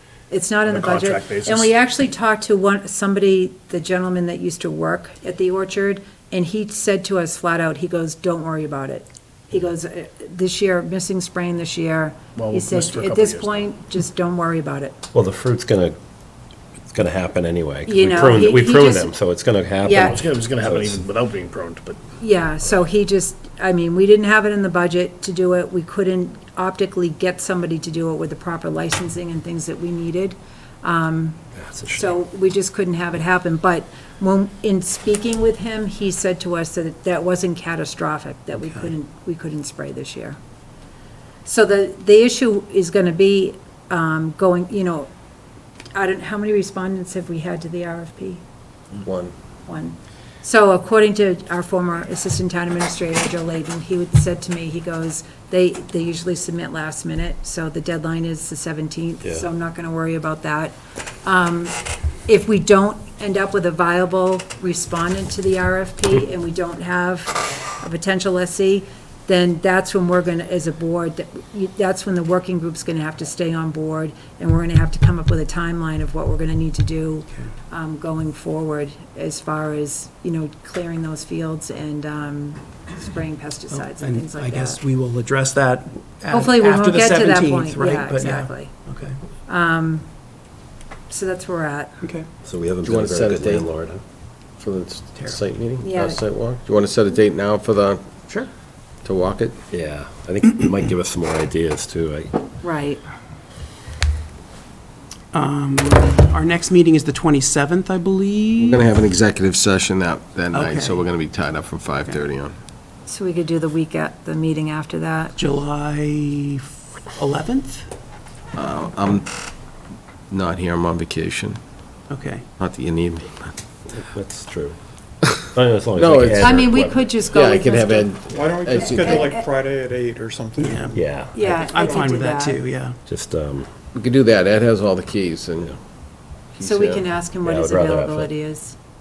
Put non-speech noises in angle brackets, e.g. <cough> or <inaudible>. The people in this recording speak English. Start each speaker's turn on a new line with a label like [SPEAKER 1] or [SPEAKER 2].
[SPEAKER 1] it's not in
[SPEAKER 2] On
[SPEAKER 1] the
[SPEAKER 2] a
[SPEAKER 1] budget.
[SPEAKER 2] contract basis.
[SPEAKER 1] And we actually talked to one, somebody, the gentleman that used to work at the orchard, and he said to us flat out, he goes, don't worry about it. He goes, "Uh, this year, missing sprain this year.
[SPEAKER 2] Well,
[SPEAKER 1] He
[SPEAKER 2] we've
[SPEAKER 1] said,
[SPEAKER 2] missed for a
[SPEAKER 1] at
[SPEAKER 2] couple
[SPEAKER 1] this
[SPEAKER 2] years now."
[SPEAKER 1] point, just don't worry about it.
[SPEAKER 3] well, the fruit's gonna, it's gonna happen anyway. 'cause
[SPEAKER 1] You
[SPEAKER 3] we
[SPEAKER 1] know,
[SPEAKER 3] pruned-
[SPEAKER 1] he-
[SPEAKER 3] We
[SPEAKER 1] he
[SPEAKER 3] pruned
[SPEAKER 1] just-
[SPEAKER 3] them, so it's gonna happen.
[SPEAKER 1] Yeah.
[SPEAKER 2] It was gonna- it was gonna happen
[SPEAKER 3] So it's-
[SPEAKER 2] even without being pruned, but
[SPEAKER 1] Yeah, so he just, I mean, we didn't have it in the budget to do it. We couldn't optically get somebody to do it with the proper licensing and things that we needed.
[SPEAKER 3] That's a shame.
[SPEAKER 1] So we just couldn't have it happen, but when, in speaking with him, he said to us that that wasn't catastrophic, that we couldn't, we couldn't spray this year. So the, the issue is gonna be, um, going, you know, I don't, how many respondents have we had to the RFP?
[SPEAKER 4] One.
[SPEAKER 1] One. So according to our former Assistant Town Administrator, Joe Layden, he would, said to me, he goes, they, they usually submit last minute, so the deadline is the seventeenth, so
[SPEAKER 3] Yeah.
[SPEAKER 1] I'm not gonna worry about that if we don't end up with a viable respondent to the RFP and we don't have a potential lessee, then that's when we're gonna, as a board, that you- that's when the working group's gonna have to stay on board, and we're gonna have to come up with a timeline of what we're gonna need to do um, going forward as far as, you know, clearing those fields and um, spraying pesticides and
[SPEAKER 5] and
[SPEAKER 1] things
[SPEAKER 5] I
[SPEAKER 1] like
[SPEAKER 5] guess
[SPEAKER 1] that.
[SPEAKER 5] we will address that at-
[SPEAKER 1] Hopefully, we
[SPEAKER 5] after
[SPEAKER 1] won't
[SPEAKER 5] the
[SPEAKER 1] get to that
[SPEAKER 5] 17th,
[SPEAKER 1] point.
[SPEAKER 5] right?
[SPEAKER 1] Yeah,
[SPEAKER 5] But yeah,
[SPEAKER 1] exactly.
[SPEAKER 5] Okay,
[SPEAKER 1] So that's where we're at.
[SPEAKER 5] okay.
[SPEAKER 3] So we haven't
[SPEAKER 4] Do you
[SPEAKER 3] been
[SPEAKER 4] wanna
[SPEAKER 3] a
[SPEAKER 4] set
[SPEAKER 3] very
[SPEAKER 4] a
[SPEAKER 3] good
[SPEAKER 4] date?
[SPEAKER 3] landlord, huh?
[SPEAKER 4] For the s- site meeting?
[SPEAKER 1] Yeah.
[SPEAKER 4] uh, Site walk? Do you want to set a date now for the,
[SPEAKER 5] Sure.
[SPEAKER 4] to walk it?
[SPEAKER 3] Yeah, I think it might give us some more ideas too. I-
[SPEAKER 1] Right.
[SPEAKER 5] Our next meeting is the 27th, I
[SPEAKER 4] We're
[SPEAKER 5] believe.
[SPEAKER 4] going to have an executive session that, that night, so
[SPEAKER 5] Okay.
[SPEAKER 4] we're going to be tied up from 5:30 on.
[SPEAKER 1] So we could do the week at, the meeting after that.
[SPEAKER 5] July 11th?
[SPEAKER 4] I'm not here, I'm on vacation.
[SPEAKER 5] Okay.
[SPEAKER 4] Not that you need me.
[SPEAKER 3] That's <laughs> true. I mean, as long as
[SPEAKER 4] No,
[SPEAKER 3] we
[SPEAKER 4] it's-
[SPEAKER 3] add
[SPEAKER 1] I
[SPEAKER 3] our
[SPEAKER 1] mean, we
[SPEAKER 3] equipment.
[SPEAKER 1] could just go
[SPEAKER 4] Yeah, I
[SPEAKER 1] with
[SPEAKER 4] can have
[SPEAKER 1] Mr.
[SPEAKER 4] Ed,
[SPEAKER 6] Why don't we
[SPEAKER 4] As
[SPEAKER 6] just
[SPEAKER 4] you-
[SPEAKER 6] schedule like Friday at eight or something?
[SPEAKER 5] Yeah,
[SPEAKER 3] Yeah.
[SPEAKER 1] Yeah. I
[SPEAKER 5] I'm
[SPEAKER 1] could
[SPEAKER 5] fine
[SPEAKER 1] do
[SPEAKER 5] with that too, yeah.
[SPEAKER 3] Just, um,
[SPEAKER 4] we could do that, Ed has all the keys, and he's
[SPEAKER 1] So we
[SPEAKER 4] here.
[SPEAKER 1] can ask him what
[SPEAKER 3] Yeah, I
[SPEAKER 1] his
[SPEAKER 3] would rather have
[SPEAKER 1] availability is.